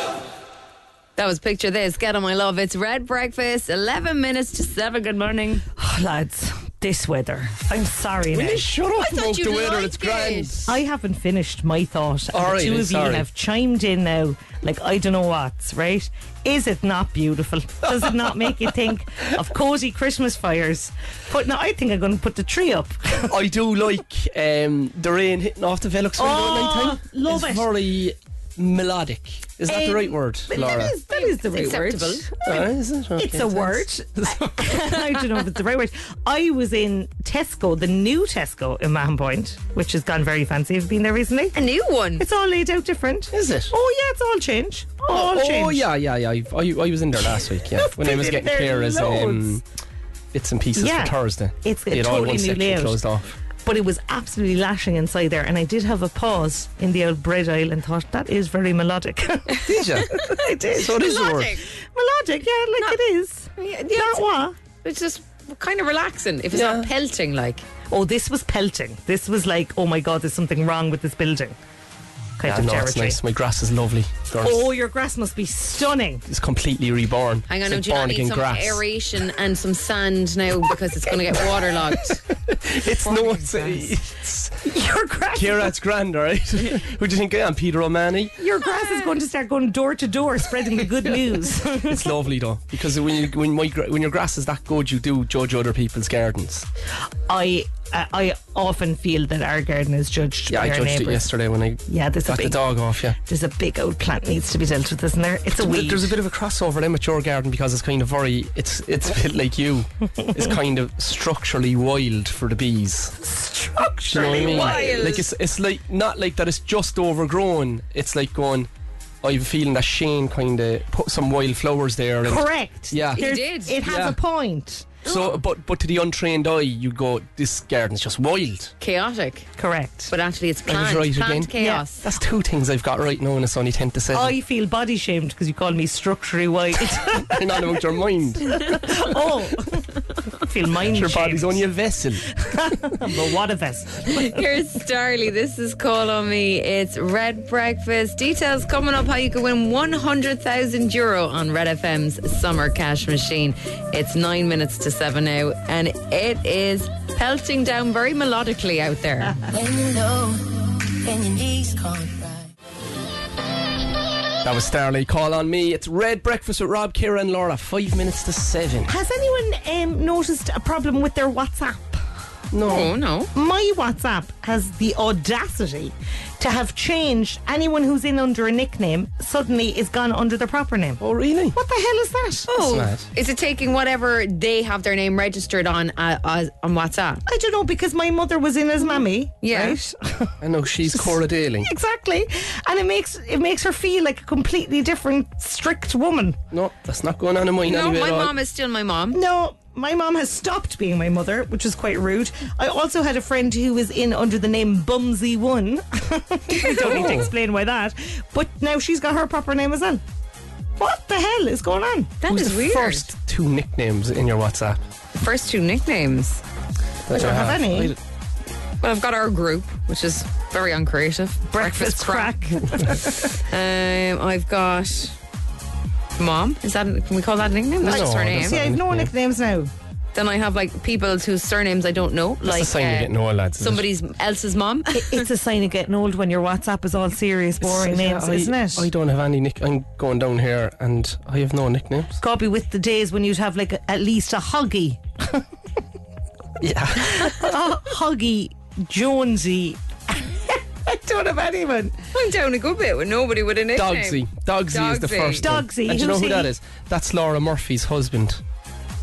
That was Picture This. Get on, my love. It's Red Breakfast, 11 minutes to 7. Good morning. Oh, lads, this weather. I'm sorry. Will now. you shut up I thought about you'd the weather? like it's grand. it. I haven't finished my thought. and All right, the two then, of sorry. you have chimed in now, like I don't know what's right. Is it not beautiful? Does it not make you think of cozy Christmas fires? But now I think I'm going to put the tree up. I do like um, the rain hitting off the Velux window Oh, at night time. love it's it. very melodic. Is that the Um, right word, But Laura? That is, that is the right acceptable. word. Ah, is it? Okay, It's a thanks. word. I don't know if it's the right word. I was in Tesco, the new Tesco in Mahon Point, which has gone very fancy. Have you been there recently? A new one. It's all laid out different. Is it? Oh yeah, it's all change. All oh, change. yeah, yeah, yeah. I, I, I was in there last week, yeah. when I was getting There are care as um, loads. bits and pieces Yeah. for Thursday. It's a They had all totally one new section layout. closed off. But it was absolutely lashing inside there, and I did have a pause in the old bread aisle and thought that is very melodic. Did you? I did. so it is a word. Melodic. melodic, yeah, like Not- it is. Yeah, Not yeah, it's- what? It's just kind of relaxing if it's not Yeah. pelting like. Oh, this was pelting. This was like, oh my god, there's something wrong with this building. Kind Yeah, of no, it's territory. nice. My grass is lovely. Girls. Oh, your grass must be stunning. It's completely reborn. Hang on, it's now, do you not like born need again some grass. aeration and some sand now because it's going to get waterlogged? It's no, it's, Your grass. Kira, it's grand, all right? Who do you think I am, Peter O'Mahony? Your grass is going to start going door to door, spreading the good news. It's lovely though, because when you, when my gra- when your grass is that good, you do judge other people's gardens. I uh, I often feel that our garden is judged Yeah, by I our judged it neighbours. yesterday when I Yeah, there's a got the big dog off. Yeah, there's a big old plant needs to be dealt with, isn't there? It's a Th- weed. there's a bit of a crossover then with your garden because it's kind of very it's it's a bit like you. It's kind of structurally wild for the bees. Do you know structurally what I mean? wild. Like it's it's like not like that. It's just overgrown. It's like going. I have a feeling that Shane kind of put some wild flowers there. And Correct. Yeah. He There's- did. It has Yeah. a point. so, but but to the untrained eye, you go, this garden's just wild. Chaotic. Correct. But actually, it's was planned, right planned again. chaos. That's two things I've got right now, and it's only ten to seven. I feel body shamed because you call me structurally wild. You're not about your mind. oh, I feel mind Your shamed. body's only a vessel. But what a vest. Here's Starley. This is Call on Me. It's Red Breakfast. Details coming up how you can win 100,000 euro on Red FM's summer cash machine. It's nine minutes to seven now, and it is pelting down very melodically out there. When you're low and your knees can't cry. That was Starley. Call on me. It's Red Breakfast with Rob, Kira, and Laura. Five minutes to seven. Has anyone um, noticed a problem with their WhatsApp? oh, no. my WhatsApp has the audacity to have changed anyone who's in under a nickname suddenly is gone under their proper name. Oh, really? What the hell is that? Oh, mad. is it taking whatever they have their name registered on uh, uh, on WhatsApp? I don't know because my mother was in as mammy. Yeah. Right? I know she's Cora Daly. exactly. And it makes it makes her feel like a completely different strict woman. No, that's not going on in mine No, anyway. my at all. mom is still my mom. No, my mom has stopped being my mother, which is quite rude. I also had a friend who was in under the name Bumsy One. I don't need to Oh. explain why that. But now she's got her proper name as well. What the hell is going on? That Who's is the weird. first two nicknames in your WhatsApp? first two nicknames. I don't have any. Well, I've got our group, which is very uncreative. Breakfast crack. Um, I've got mom. Is that can we call that a nickname? That's No, just her name. that's Yeah, no Yeah. nicknames now. Then I have like people whose surnames I don't know, That's like a sign uh, you're getting old, lads. isn't it? somebody's else's mom. It's a sign of getting old when your WhatsApp is all serious, boring Yeah, names, I- isn't it? I don't have any nick. I'm going down here, and I have no nicknames. God be with the days when you'd have like a, at least a hoggy, Yeah. hoggy, Jonesy. I don't have anyone. I'm down a good bit with nobody with a nickname. Dogsy. Dogsy, is the Dogsy. first. one. Dogsy, And do you know who's who he? that is? That's Laura Murphy's husband.